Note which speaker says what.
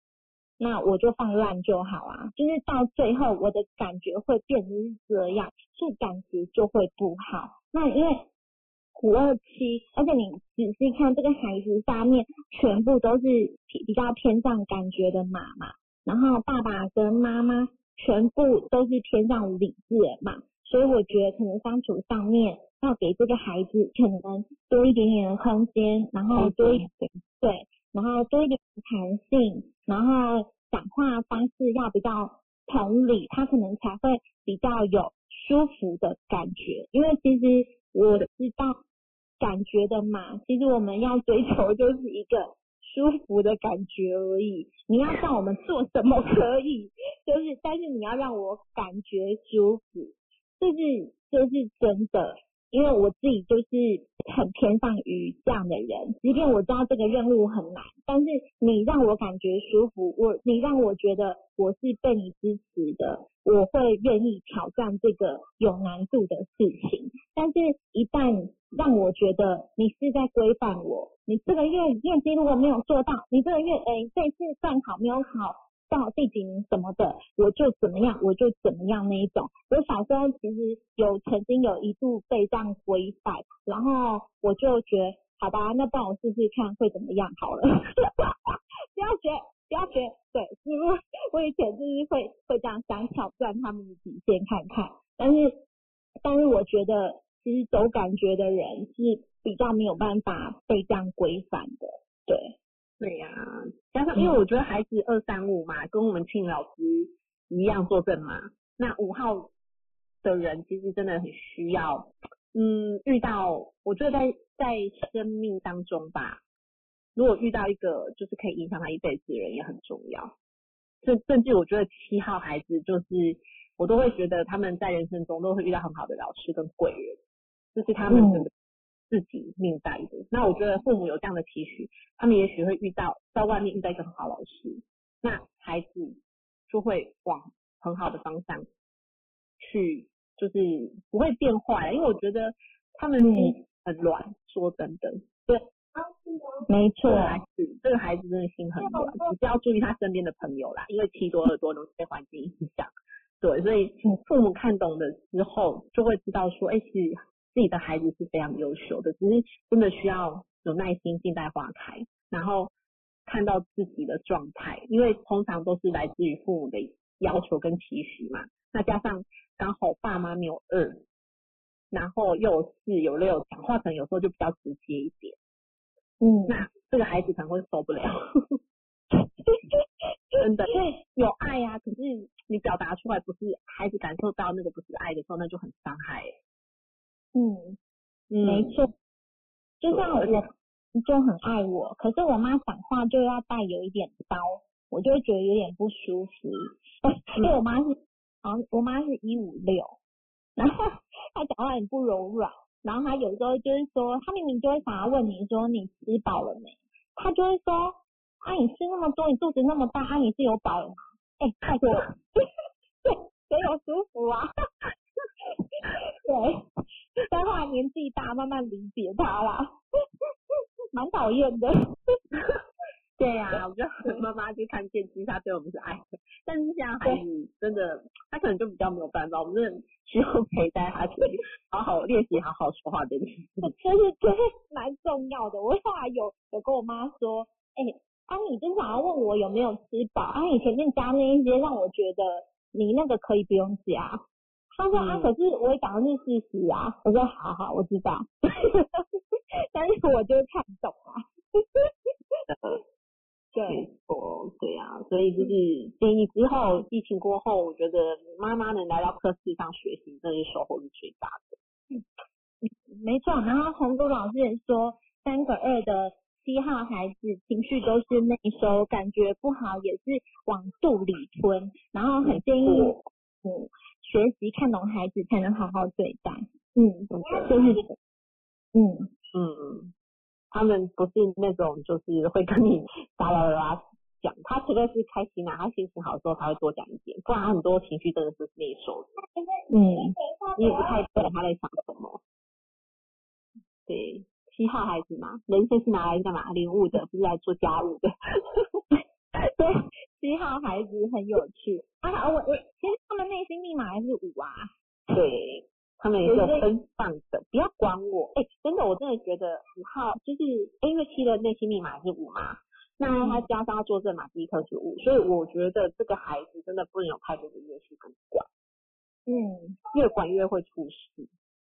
Speaker 1: 那我就放烂就好啊，就是到最后我的感觉会变成是这样，是感觉就会不好。那因为五二七，而且你仔细看这个孩子下面全部都是比比较偏向感觉的妈妈，然后爸爸跟妈妈全部都是偏向理智的嘛，所以我觉得可能相处上面要给这个孩子可能多一点点的空间，然后多一点对，然后多一点弹性，然后讲话方式要比较同理，他可能才会比较有舒服的感觉。因为其实我知道感觉的嘛，其实我们要追求就是一个舒服的感觉而已。你要让我们做什么可以，就是但是你要让我感觉舒服，这是这是真的。因为我自己就是很偏向于这样的人，即便我知道这个任务很难，但是你让我感觉舒服，我你让我觉得我是被你支持的，我会愿意挑战这个有难度的事情。但是，一旦让我觉得你是在规范我，你这个月业绩如果没有做到，你这个月哎这次段考没有考到第几名什么的，我就怎么样，我就怎么样那一种。我小时候其实有曾经有一度被这样规范，然后我就觉得，好吧，那帮我试试看会怎么样好了。不要学，不要学，对，因为我以前就是会会这样想挑战他们的底线看看，但是但是我觉得其实走感觉的人是比较没有办法被这样规范的，对。
Speaker 2: 对呀、加上因为我觉得孩子二三五嘛，跟我们庆老师一样作证嘛。那五号的人其实真的很需要，嗯，遇到我觉得在在生命当中吧，如果遇到一个就是可以影响他一辈子的人也很重要。甚甚至我觉得七号孩子就是我都会觉得他们在人生中都会遇到很好的老师跟贵人，就是他们自己命带的。那我觉得父母有这样的期许，他们也许会遇到在外面遇到一个很好老师，那孩子就会往很好的方向去，就是不会变坏。因为我觉得他们心很软，说真的，对
Speaker 1: 没错
Speaker 2: 这，个孩子这个孩子真的心很软，只是要注意他身边的朋友啦，因为七多二多容易被环境影响。对，所以父母看懂了之后，就会知道说，哎、其实自己的孩子是非常优秀的，只是真的需要有耐心，静待花开，然后看到自己的状态，因为通常都是来自于父母的要求跟期许嘛。那加上刚好爸妈没有二，然后又有四有六，讲话可能有时候就比较直接一点，
Speaker 1: 嗯，
Speaker 2: 那这个孩子可能会受不了。真的，因为有爱呀、可是你表达出来不是孩子感受到那个不是爱的时候，那就很伤害、欸。
Speaker 1: 嗯，
Speaker 2: 嗯
Speaker 1: 没错，就像我就很爱我，可是我妈讲话就要带有一点刀，我就会觉得有点不舒服。因为我妈是，好像我妈是一五六，然后她讲话很不柔软，然后她有时候就是说，她明明就会想要问你说你吃饱了没，她就会说，啊你吃那么多，你肚子那么大，啊你是有饱了吗？哎、拜托，对，谁有舒服啊？对。但后来年纪大，慢慢理解他啦，蛮讨讨厌的。
Speaker 2: 对呀、我觉得妈妈就看见，其实她对我们是爱的，但是现在孩子真的，他可能就比较没有办法，我们真的需要陪在他去好好练习好好说话这件事情。
Speaker 1: 就是就是蛮重要的。我后来有有跟我妈说，哎、啊，你经常要问我有没有吃饱，啊，你前面加那一些让我觉得你那个可以不用加。她说、啊，
Speaker 2: 嗯
Speaker 1: 可是我讲的是事实啊。我说好好，我知道，但是我就看不懂啊。对
Speaker 2: 没，错，对呀、所以就是建议之后疫情过后，我觉得妈妈能来到课室上学习，真的是收获是最大的。
Speaker 1: 没错。然后红都老师也说，三个二的七号孩子情绪都是内收，感觉不好也是往肚里吞，然后很建议嗯学习看懂孩子才能好好对待。嗯，就是嗯
Speaker 2: 嗯，他们不是那种就是会跟你哒啦啦啦讲，他除了是开心啊，他心情好的时候他会多讲一点，不然他很多情绪真的是内收的，
Speaker 1: 嗯，
Speaker 2: 你也不太懂他在想什么。对，七号孩子嘛，人生是拿来干嘛？领悟的，不是来做家务的。
Speaker 1: 对，七号孩子很有趣啊。我我其实他们内心密码还是五啊。
Speaker 2: 对，他们也是有分散的，不要管我。哎、真的，我真的觉得五号就是因为七的内心密码是五嘛，那他加上要做正嘛，第一颗是五，所以我觉得这个孩子真的不能有太多的约束跟管，
Speaker 1: 嗯，
Speaker 2: 越管越会出事。